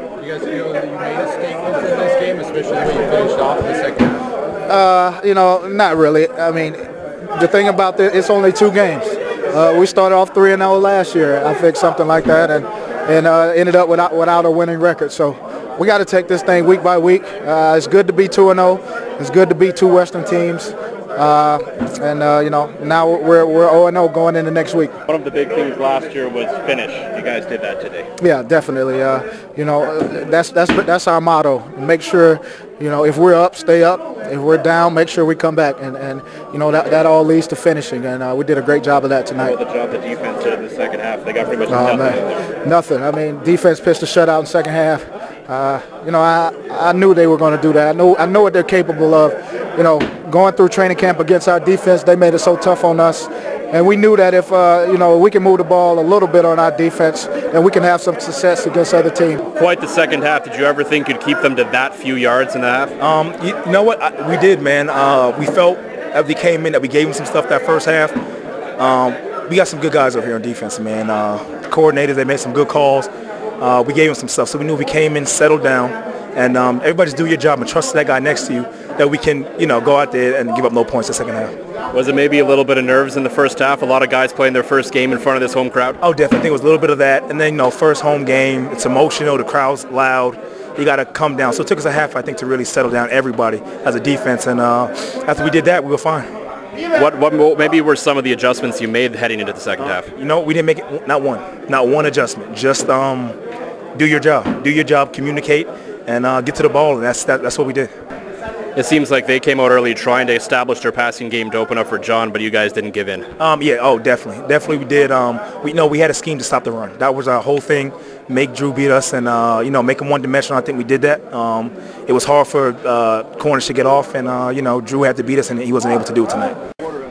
You guys feel that you made a statement in this game, especially the way you finished off in the second half? Uh, you know, not really. I mean, the thing about this, it's only two games. Uh, we started off 3-0 last year, I think, something like that. and and uh, ended up without without a winning record. So we got to take this thing week by week. Uh, it's good to be 2 0. It's good to beat two Western teams. Uh, and uh, you know now we're we're 0 0 going into next week. One of the big things last year was finish. You guys did that today. Yeah, definitely. Uh, you know that's that's that's our motto. Make sure you know if we're up, stay up. If we're down, make sure we come back. And and you know that that all leads to finishing. And uh, we did a great job of that tonight. the job the defense did in the second half. They got pretty much oh, nothing. Nothing. I mean, defense pitched a shutout in the second half. Uh, you know, I I knew they were going to do that. I know I know what they're capable of. You know, going through training camp against our defense, they made it so tough on us. And we knew that if, uh, you know, we can move the ball a little bit on our defense, then we can have some success against other teams. Quite the second half. Did you ever think you'd keep them to that few yards in the half? Um, you, you know what? I, we did, man. Uh, we felt that we came in that we gave them some stuff that first half. Um, we got some good guys over here on defense, man. Uh, coordinators, they made some good calls. Uh, we gave them some stuff, so we knew we came in, settled down, and um, everybody's do your job and trust that guy next to you that we can, you know, go out there and give up no points the second half. Was it maybe a little bit of nerves in the first half? A lot of guys playing their first game in front of this home crowd? Oh, definitely. I think it was a little bit of that. And then, you know, first home game, it's emotional, the crowd's loud. You got to come down. So it took us a half, I think, to really settle down everybody as a defense. And uh, after we did that, we were fine. What, what maybe were some of the adjustments you made heading into the second half? You know, we didn't make it, not one, not one adjustment. Just um, do your job. Do your job, communicate, and uh, get to the ball. And that's, that, that's what we did. It seems like they came out early trying to establish their passing game to open up for Jon, but you guys didn't give in. Um, yeah, oh, definitely. Definitely we did. Um, we know we had a scheme to stop the run. That was our whole thing, make Drew beat us and, uh, you know, make him one-dimensional. I think we did that. Um, it was hard for uh, corners to get off, and, uh, you know, Drew had to beat us, and he wasn't able to do it tonight.